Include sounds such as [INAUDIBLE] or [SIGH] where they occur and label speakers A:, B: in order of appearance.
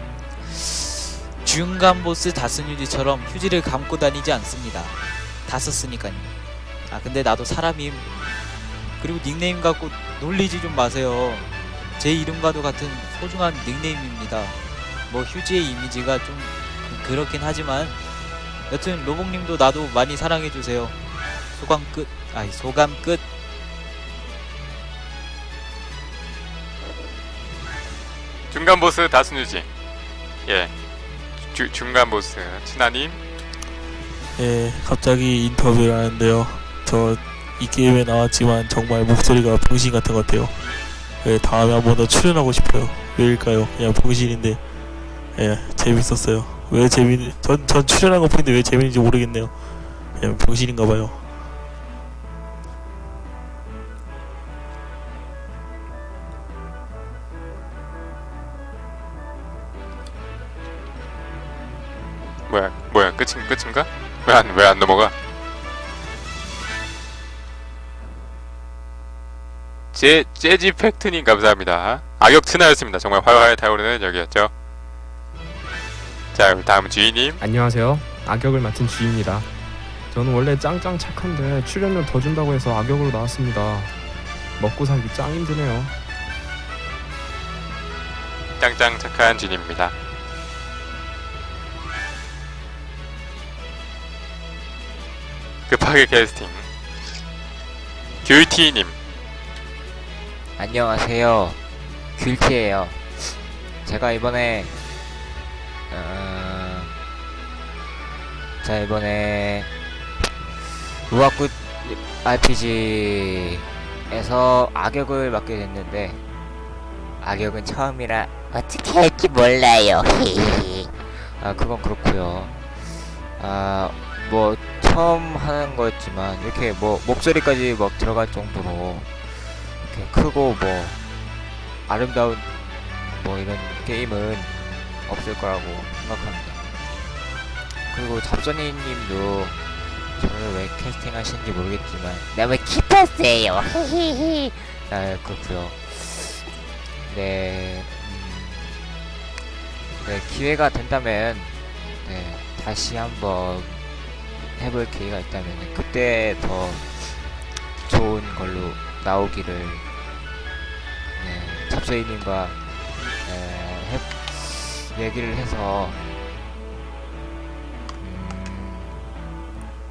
A: 중간 보스 다스뉴지처럼 휴지를 감고 다니지 않습니다. 다 썼으니까요. 아 근데 나도 사람임. 그리고 닉네임 갖고 놀리지 좀 마세요. 제 이름과도 같은 소중한 닉네임입니다. 뭐 휴지의 이미지가 좀 그- 그렇긴 하지만 여튼 로봉님도 나도 많이 사랑해주세요. 소감 끝. 아니 소감 끝.
B: 중간 보스 다스뉴지. 예. 주, 중간 보스 친아님.
C: 예, 갑자기 인터뷰를 하는데요. 저 이 게임에 나왔지만 정말 목소리가 병신 같은 것 같아요. 예, 다음에 한 번 더 출연하고 싶어요. 왜일까요? 그냥 병신인데, 예, 재밌었어요. 왜 재민 전, 전 출연한 거 보는데 왜 재민인지 모르겠네요 그냥 병신인가 봐요
B: 뭐야 뭐야 끝인 끝인가? 왜 안 왜 안 넘어가? 제 재지 팩트님 감사합니다. 악역 트나였습니다. 정말 활활 타오르는 역이었죠. 자 그럼 다음 주인님
D: 안녕하세요. 악역을 맡은 주입니다. 저는 원래 짱짱 착한데 출연료 더 준다고 해서 악역으로 나왔습니다. 먹고 살기 짱 힘드네요.
B: 짱짱 착한 주인입니다. 급하게 캐스팅 귤티님
E: 안녕하세요. 귤티예요. 제가 이번에 어... 자 이번에 우악굿 RPG에서 악역을 맡게 됐는데 악역은 처음이라 어떻게 할지 몰라요. [LAUGHS] 아 그건 그렇고요. 아 뭐 처음 하는 거였지만 이렇게 뭐 목소리까지 막 들어갈 정도로 이렇게 크고 뭐 아름다운 뭐 이런 게임은 없을 거라고 생각합니다. 그리고 잡선이님도 저를 왜 캐스팅 하시는지 모르겠지만 너무 깊었어요. [LAUGHS] [LAUGHS] 아 그렇고요. 네, 음, 네 기회가 된다면 네 다시 한번 해볼 기회가 있다면 그때 더 좋은 걸로 나오기를 네, 잡서이님과 네, 해, 얘기를 해서